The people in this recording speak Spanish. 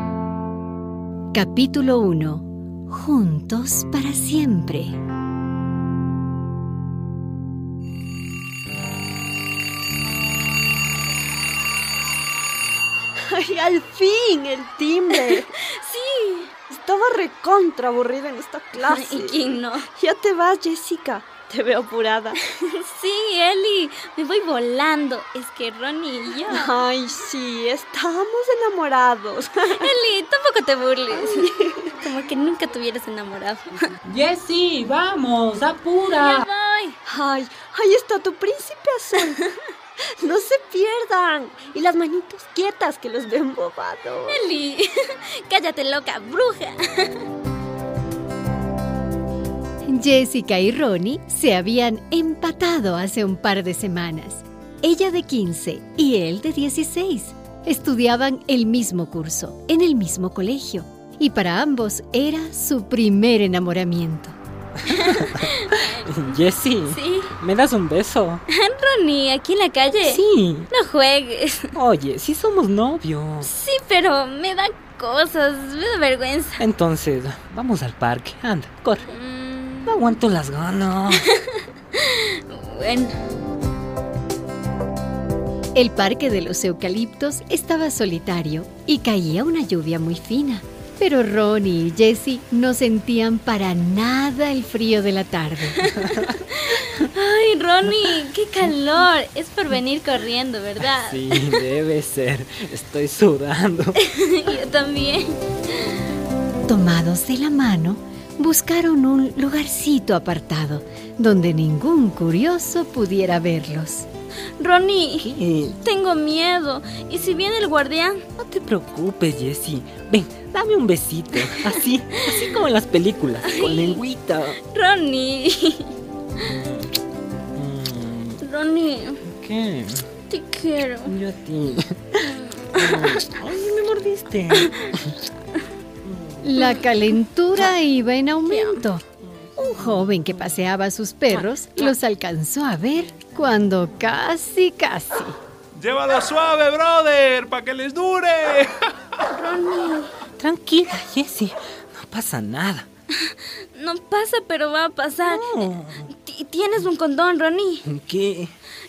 Capítulo 1. Juntos para siempre. ¡Ay, al fin! El timbre. Sí. Estaba recontra aburrida en esta clase. ¿Y quién no? Ya te vas, Jessica. Te veo apurada. Sí, Eli. Me voy volando. Es que Ronnie y yo. Ay, sí, estábamos enamorados. Eli, tampoco te burles. Como que nunca te hubieras enamorado. Jessy, vamos, Ya apura. voy. Ay, ahí está tu príncipe azul. No se pierdan. Y las manitos quietas que los ven bobados. Eli. Cállate, loca, bruja. Jessica y Ronnie se habían empatado hace un par de semanas. Ella de 15 y él de 16. Estudiaban el mismo curso, en el mismo colegio. Y para ambos era su primer enamoramiento. Jessy, Sí. ¿me das un beso? Ronnie, aquí en la calle. Sí. No juegues. Oye, sí somos novios. Sí, pero me da cosas. Me da vergüenza. Entonces, vamos al parque. Anda, corre. Mm, No aguanto las ganas. bueno. El parque de los eucaliptos estaba solitario y caía una lluvia muy fina. Pero Ronnie y Jessie no sentían para nada el frío de la tarde. Ay, Ronnie, qué calor. Es por venir corriendo, ¿verdad? Sí, debe ser. Estoy sudando. Yo también. Tomados de la mano, buscaron un lugarcito apartado donde ningún curioso pudiera verlos. Ronnie, ¿Qué? tengo miedo. ¿Y si viene el guardián? No te preocupes, Jessy. Ven, dame un besito. Así, así como en las películas. Con lengüita. Ronnie, Mm, Ronnie, ¿Qué? te quiero. Yo a ti. Ay, me mordiste. La Ah. calentura iba en aumento. Un joven que paseaba a sus Ah. perros los alcanzó a ver cuando casi, casi. Llévalo suave, brother, para que les dure. Tranquila, Jessy. No pasa nada. No pasa, pero va a pasar. Ti- ¿Tienes un condón, Ronnie? ¿Qué?